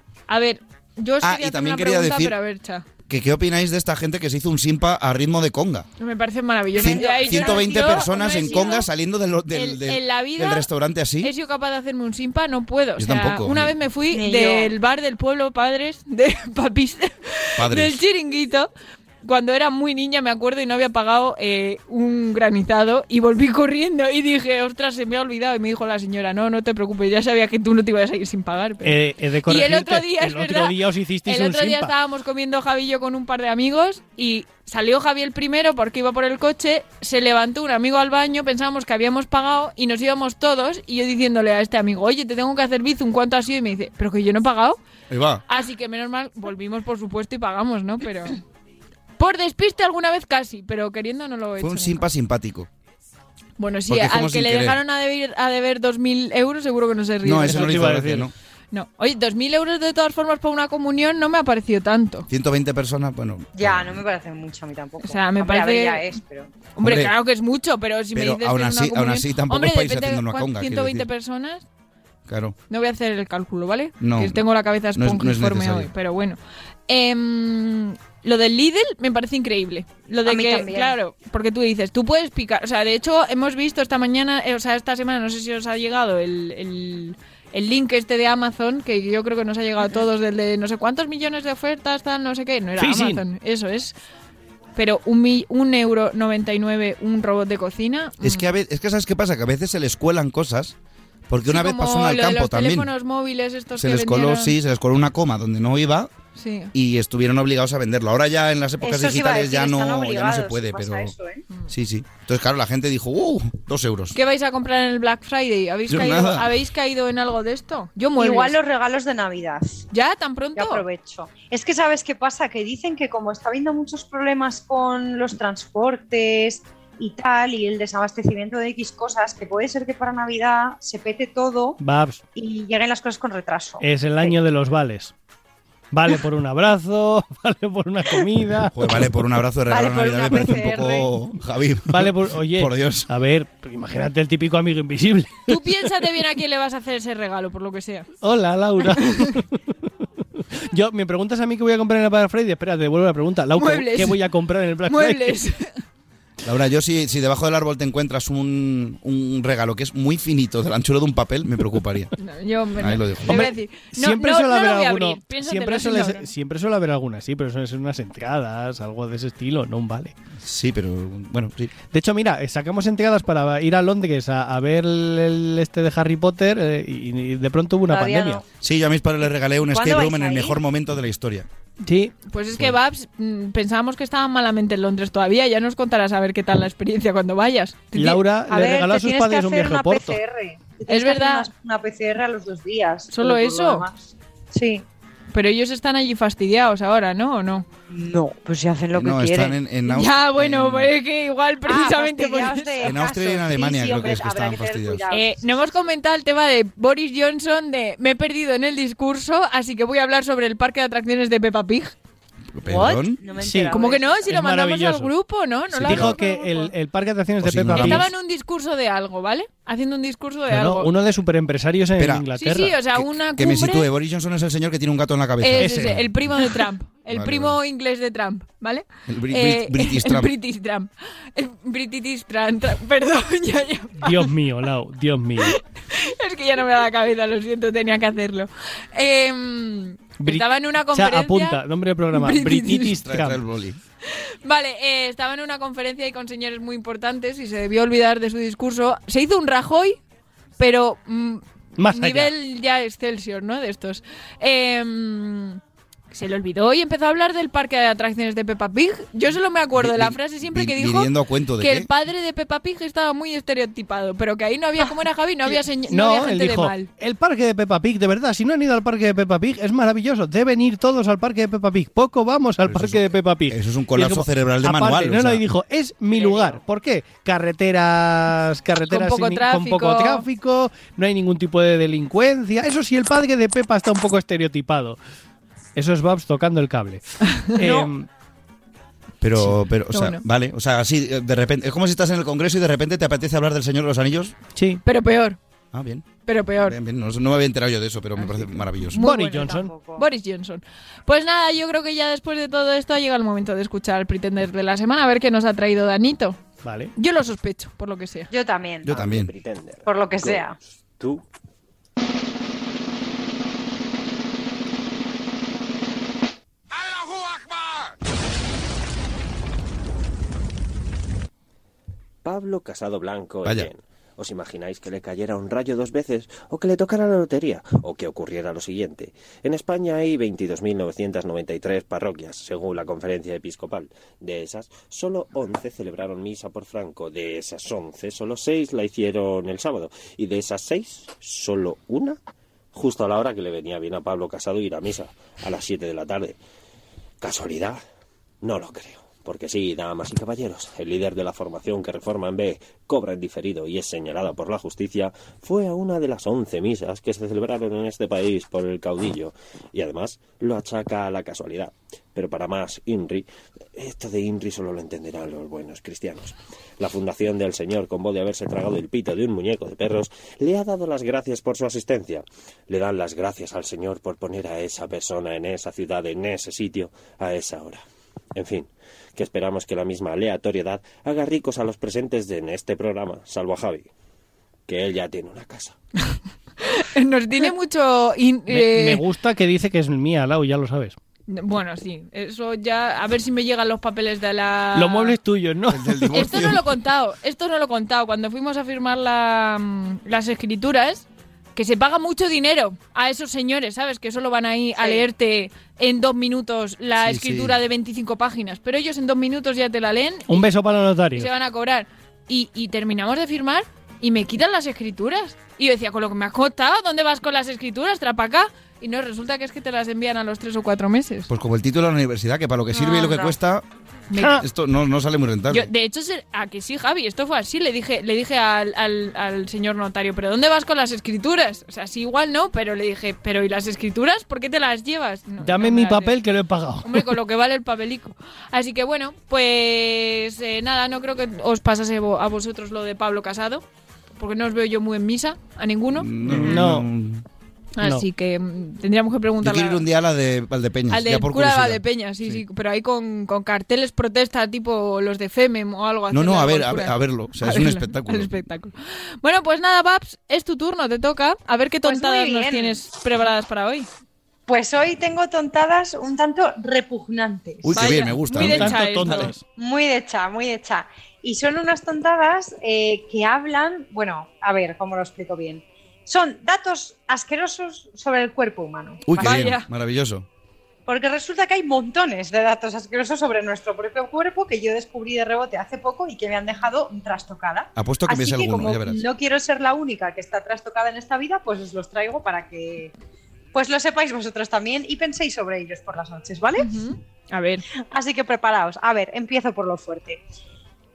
A ver, yo os Ah, y quería hacer también una quería pregunta, decir- pero a ver, cha. ¿Que, ¿Qué opináis de esta gente que se hizo un simpa a ritmo de conga? Me parece maravilloso. Cien- Ya, yo no- 120 yo personas no he en sido- conga saliendo del, del- en- del- en la vida del restaurante así. He sido capaz de hacerme un simpa, no puedo. O Yo sea, tampoco. Una vez me fui del bar del pueblo, padres, de papis, Padres. del chiringuito. Cuando era muy niña, me acuerdo, y no había pagado eh, un granizado, y volví corriendo y dije, ostras, se me ha olvidado. Y me dijo la señora, no, no te preocupes, ya sabía que tú no te ibas a ir sin pagar. pero-". Eh, he de y el corregirte, otro día, es el otro verdad, día os hicisteis el un otro día simpa. estábamos comiendo Javi y yo con un par de amigos y salió Javi el primero porque iba por el coche, se levantó un amigo al baño, pensábamos que habíamos pagado y nos íbamos todos y yo diciéndole a este amigo, oye, te tengo que hacer bizum, ¿cuánto ha sido? Y me dice, pero que yo no he pagado. Ahí va. Así que menos mal, volvimos por supuesto y pagamos, ¿no? Pero... Por despiste alguna vez casi, pero queriendo pues no lo he Fue hecho. un simpa simpático. Bueno, sí, porque al fuimos que sin le querer. dejaron a deber, a deber 2.000 euros seguro que no se ríe. No, ese no te le iba hizo a gracia, decir. ¿no? No, oye, 2.000 euros de todas formas por una comunión no me ha parecido tanto. 120 personas, bueno. Ya, no me parece mucho a mí O tampoco. sea, me Hombre, a ver, parece- ya es, pero. Hombre, Hombre. claro que es mucho, pero si Pero me dices aún que es una así- aún comunión- así tampoco Hombre, os podéis depende haciendo una cuán- conga, quiero 120 decir. personas. Claro. No voy a hacer el cálculo, ¿vale? No, que tengo la cabeza no es- no es esponjiforme necesario. hoy, pero bueno. Em, lo del Lidl me parece increíble. Lo de A mí que, también. claro, porque tú dices, tú puedes picar. O sea, de hecho, hemos visto esta mañana, eh, o sea, esta semana, no sé si os ha llegado el, el, el link este de Amazon, que yo creo que nos ha llegado a todos, del de no sé cuántos millones de ofertas, tal, no sé qué. No era Phishing. Amazon, eso es. Pero un, mi- un euro 99 un robot de cocina. Es que, a veces, es que ¿sabes qué pasa? Que a veces se les cuelan cosas. Porque mm, Sí, una vez como pasó una al lo de campo los también. teléfonos móviles estos Se que les coló, vendieron. sí, se les coló una coma donde no iba Sí. y estuvieron obligados a venderlo. Ahora ya en las épocas Eso os iba a digitales decir, ya están no, ya no se obligados, puede, pasa pero. Mm. eso, ¿eh? Sí, sí. Entonces, claro, la gente dijo, ¡uh! Dos euros. ¿Qué vais a comprar en el Black Friday? ¿Habéis, Yo caído, nada. ¿habéis caído en algo de esto? Yo muebles. Igual los regalos de Navidad. ¿Ya? ¿Tan pronto? aprovecho. Es que sabes qué pasa, que dicen que como está habiendo muchos problemas con los transportes, y tal, y el desabastecimiento de X cosas, que puede ser que para Navidad se pete todo Babs, y lleguen las cosas con retraso. es el año de los vales. Vale por un abrazo, vale por una comida. Joder, vale por un abrazo de regalo Vale por Navidad me una parece PCR. un poco. Javi. Vale por. Oye, Por Dios. A ver, pues, imagínate el típico amigo invisible. Tú piénsate bien a quién le vas a hacer ese regalo, por lo que sea. Hola, Laura. Yo, me preguntas a mí qué voy a comprar en el Black Friday. Espera, te devuelvo la pregunta. Lau, ¿qué- Muebles. ¿qué voy a comprar en el Black Muebles. Friday? Laura, yo si, si debajo del árbol te encuentras un, un regalo que es muy finito, del anchura de un papel, me preocuparía. No, yo me- Ahí lo te dejo. voy a Hombre, decir, no, Siempre no, suele no haber lo voy a alguno. abrir. Piénsatelo, siempre, sí suele, lo abro. siempre suele haber alguna, sí, pero suelen ser unas entradas, algo de ese estilo, no un vale. Sí, pero bueno, sí. De hecho, mira, eh, sacamos entradas para ir a Londres a, a ver el, el este de Harry Potter eh, y, y de pronto hubo una Todavía pandemia. no. Sí, yo a mis padres les regalé un ¿Cuándo escape room vais en a el ir? mejor momento de la historia. Sí. Pues es que Babs, mm, pensábamos que estaba malamente en Londres todavía. Ya nos contarás a ver qué tal la experiencia cuando vayas. Laura A le ver, regaló te a sus tienes que padres un hacer viaje una a Porto. PCR. Te tienes Es que hacer verdad. Una, una PCR a los dos días. ¿Solo pero por lo eso? demás- Sí. Pero ellos están allí fastidiados ahora, ¿no? ¿O no? No, pues se hacen lo que No, están quieren. en- en Aus- Ya, Eh, bueno, pues es que igual precisamente por fastidiados eso. de En Austria y en Alemania creo que es que estaban fastidiados. Eh, no hemos comentado el tema de Boris Johnson de me he perdido en el discurso, así que voy a hablar sobre el parque de atracciones de Peppa Pig. ¿Perdón? No me Sí. enteraba Como que no, si Es lo mandamos al maravilloso. grupo, ¿no? No lo Dijo hago. que el, el parque de atracciones de Os Peppa Pig. ignoramos. Estaba en un discurso de algo, ¿vale? Haciendo un discurso de No, no, algo. uno de superempresarios en Espera. sí, Inglaterra. sí, o sea, una Que me cumbre- sitúe, Boris Johnson es el señor que tiene un gato en la cabeza. Ese, ese, el primo de Trump. El Pues Vale, primo inglés de Trump, ¿vale? El Brit- Brit- British el Trump. British Trump. El British Trump. Trump. Perdón, ya, ya. Dios mío, Lau, Dios mío. Es que ya no me da la cabeza, lo siento, tenía que hacerlo. Em, Brit- estaba en una O sea, conferencia. apunta, nombre del programa. British- British Trae- trae el Trump. boli. Vale, eh, estaba en una conferencia y con señores muy importantes y se debió olvidar de su discurso. Se hizo un Rajoy, pero mm, Más allá. nivel ya Excelsior, ¿no? De estos. Em, se le olvidó y empezó a hablar del parque de atracciones de Peppa Pig. Yo solo me acuerdo de la frase siempre que vi- dijo viniendo a cuento de que qué. el padre de Peppa Pig estaba muy estereotipado, pero que ahí no había, como era Javi, no había, señ- no No, había él gente de dijo, mal. el parque de Peppa Pig, de verdad, si no han ido al parque de Peppa Pig, es maravilloso, deben ir todos al parque de Peppa Pig, poco vamos al parque de Peppa Pig. Eso es un Y colapso como, cerebral de aparte, manual. o No, no, sea. y dijo, es mi lugar. ¿Por qué? Carreteras, carreteras Con poco sin- con poco tráfico. tráfico, no hay ningún tipo de delincuencia. Eso sí, el padre de Peppa está un poco estereotipado. Eso es Babs tocando el cable. Em, Pero, pero, o No, sea, no. vale, o sea, así, eh, de repente, es como si estás en el Congreso y de repente te apetece hablar del Señor de los Anillos. Sí. Pero peor, Ah, bien. pero peor. Bien, bien, No, no me había enterado yo de eso, pero me parece maravilloso. Muy Boris Johnson. Boris Johnson. Pues nada, yo creo que ya después de todo esto ha llegado el momento de escuchar el Pretender de la semana, a ver qué nos ha traído Danito. Vale. Yo lo sospecho, por lo que sea. Yo también. Yo también. Por lo que sea. Tú. Pablo Casado Blanco Vaya. Etienne. ¿Os imagináis que le cayera un rayo dos veces? ¿O que le tocara la lotería? ¿O que ocurriera lo siguiente? En España hay 22.993 parroquias, según la conferencia episcopal. De esas, solo 11 celebraron misa por Franco. De esas 11, solo 6 la hicieron el sábado. Y de esas 6, solo una, justo a la hora que le venía bien a Pablo Casado ir a misa, a las 7 de la tarde. ¿Casualidad? No lo creo. Porque sí, damas y caballeros, el líder de la formación que reforma en B cobra en diferido y es señalada por la justicia, fue a una de las once misas que se celebraron en este país por el caudillo, y además lo achaca a la casualidad. Pero para más, INRI, esto de INRI solo lo entenderán los buenos cristianos. La fundación del señor, con voz de haberse tragado el pito de un muñeco de perros, le ha dado las gracias por su asistencia. Le dan las gracias al señor por poner a esa persona en esa ciudad, en ese sitio, a esa hora. En fin, que esperamos que la misma aleatoriedad haga ricos a los presentes en este programa, salvo a Javi, que él ya tiene una casa. Nos tiene mucho... in- me, eh, me gusta que dice que es mía, Lau, ya lo sabes. Bueno, sí, eso ya... A ver si me llegan los papeles de la... Los muebles tuyos, ¿no? Esto no lo he contado, esto no lo he contado. Cuando fuimos a firmar la, mm, las escrituras, que se paga mucho dinero a esos señores, ¿sabes? Que solo van ahí a leerte en dos minutos la Sí, escritura sí. de 25 páginas, pero ellos en dos minutos ya te la leen Un beso para los y notarios. se van a cobrar. Y, y terminamos de firmar y me quitan las escrituras. Y yo decía, con lo que me has contado, ¿dónde vas con las escrituras? Trapa acá. Y no, resulta que es que te las envían a los tres o cuatro meses. Pues como el título de la universidad, que para lo que sirve y lo que Anda. cuesta, Ah, Me- Esto no, no sale muy rentable. Yo, de hecho, se- a que sí, Javi, esto fue así. Le dije, le dije al, al- al señor notario, ¿pero dónde vas con las escrituras? O sea, sí, igual no, pero le dije, ¿pero y las escrituras? ¿Por qué te las llevas? No, Dame no me mi las dio. papel que lo he pagado. Hombre, con lo que vale el papelico. Así que bueno, pues eh, nada, no creo que os pasase vo- a vosotros lo de Pablo Casado, porque no os veo yo muy en misa, a ninguno. Mm, No. Así que mm, tendríamos que Yo preguntarle quiero ir a- un día a la de Valdepeñas. al ya del por cura de curiosidad. Valdepeña, sí, sí, pero ahí con, con carteles protesta tipo los de Femem o algo así. No, no, a ver, a, ver- a verlo. O sea, A es un verlo. espectáculo. El espectáculo. Bueno, pues nada, Babs, es tu turno, te toca. A ver qué Pues tontadas muy nos bien. tienes preparadas para hoy. Pues hoy tengo tontadas un tanto repugnantes. Uy, qué bien, me gusta. muy ¿no? de Tanto chaesto. tontas. Muy de cha, muy de cha. Y son unas tontadas eh, que hablan, bueno, a ver, ¿cómo lo explico bien? Son datos asquerosos sobre el cuerpo humano. Uy, qué bien, Vaya. maravilloso. Porque resulta que hay montones de datos asquerosos sobre nuestro propio cuerpo que yo descubrí de rebote hace poco y que me han dejado trastocada. Apuesto que Así ves alguno, como ya verás. No quiero ser la única que está trastocada en esta vida, pues os los traigo para que pues lo sepáis vosotros también y penséis sobre ellos por las noches, ¿vale? A ver. Así que preparaos. A ver, empiezo por lo fuerte.